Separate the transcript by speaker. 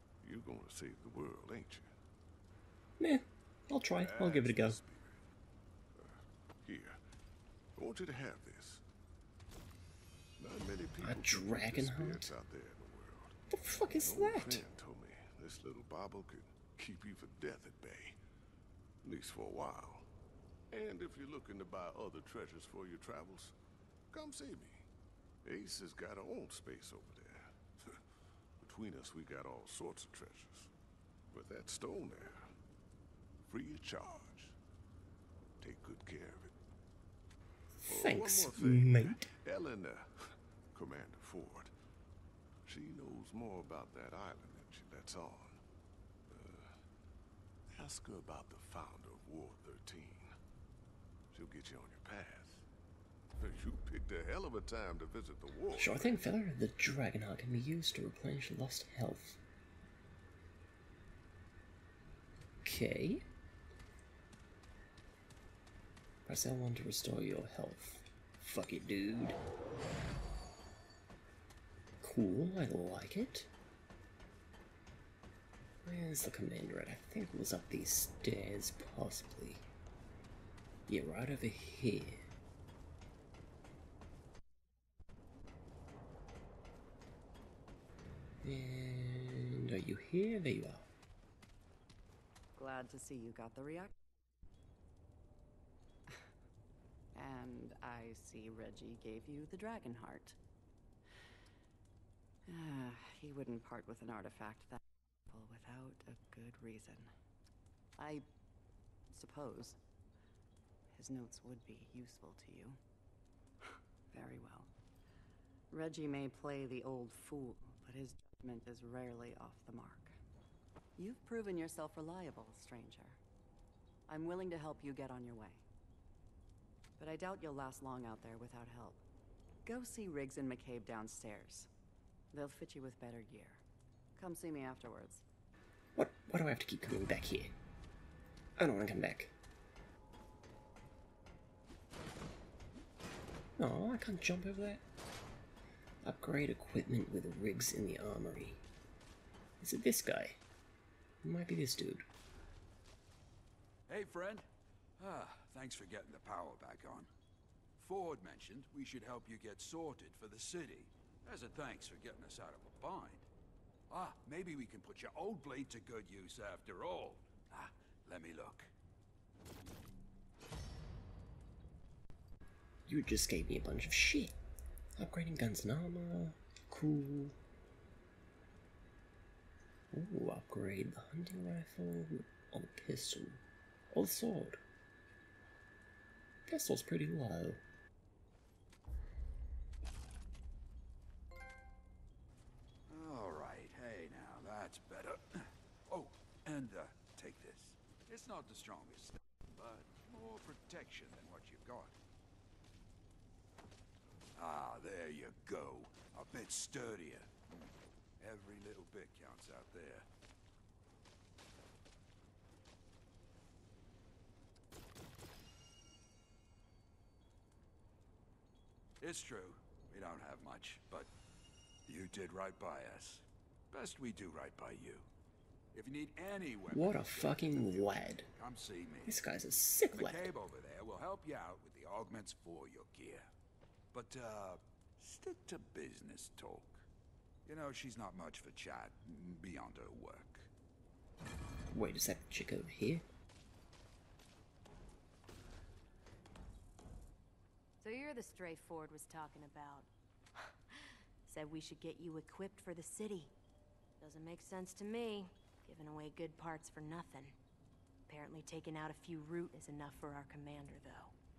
Speaker 1: You're gonna save the world, ain't you?
Speaker 2: Meh, I'll try. I'll give it a go.
Speaker 1: That's the spirit. Here, I want you to have this. Not many people the
Speaker 2: dragon heart?
Speaker 1: out there in the world.
Speaker 2: The fuck is
Speaker 1: old
Speaker 2: that?
Speaker 1: friend told me this little bauble could keep you for death at bay. At least for a while. And if you're looking to buy other treasures for your travels, come see me. Ace has got her own space over there. Between us, we got all sorts of treasures. But that stone there, free of charge. Take good care of it. Oh,
Speaker 2: Thanks,
Speaker 1: thing.
Speaker 2: mate.
Speaker 1: Uh, Commander Ford, she knows more about that island than she lets on. Uh, ask her about the founder of Ward 13. She'll get you on your path. You picked a hell of a time to visit the war.
Speaker 2: Sure thing, fella. The dragon heart can be used to replenish lost health. Okay. Press L1 to restore your health. Fuck it, dude. Cool, I like it. Where's the commander at? I think it was up these stairs, possibly. Yeah, right over here. And are you here? There you are.
Speaker 3: Glad to see you got the react. And I see Reggie gave you the dragon heart. Ah, he wouldn't part with an artifact that without a good reason. I suppose his notes would be useful to you. Very well. Reggie may play the old fool, but his judgment is rarely off the mark. You've proven yourself reliable, stranger. I'm willing to help you get on your way. But I doubt you'll last long out there without help. Go see Riggs and McCabe downstairs. They'll fit you with better gear. Come see me afterwards.
Speaker 2: What? Why do I have to keep coming back here? I don't want to come back. No, I can't jump over that. Upgrade equipment with rigs in the armory. Is it this guy? It might be this dude.
Speaker 4: Hey, friend. Ah, thanks for getting the power back on. Ford mentioned we should help you get sorted for the city. As a thanks for getting us out of a bind. Ah, maybe we can put your old blade to good use after all. Ah, let me look.
Speaker 2: You just gave me a bunch of shit. Upgrading guns and armor. Cool. Ooh, upgrade the hunting rifle or the pistol. Or the sword. Pistol's pretty low.
Speaker 4: All right, hey now, that's better. Oh, and uh, take this. It's not the strongest, but more protection than what you've got. Ah, there you go. A bit sturdier. Every little bit counts out there. It's true, we don't have much, but you did right by us. Best we do right by you. If you need any weapons,
Speaker 2: What a fucking lad.
Speaker 4: come see me.
Speaker 2: This guy's a sick lad.
Speaker 4: McCabe over there will help you out with the augments for your gear. But, uh, stick to business talk. You know, she's not much for chat beyond her work.
Speaker 2: Wait, is that chick over here?
Speaker 5: So you're the stray Ford was talking about. Said we should get you equipped for the city. Doesn't make sense to me, giving away good parts for nothing. Apparently taking out a few root is enough for our commander, though.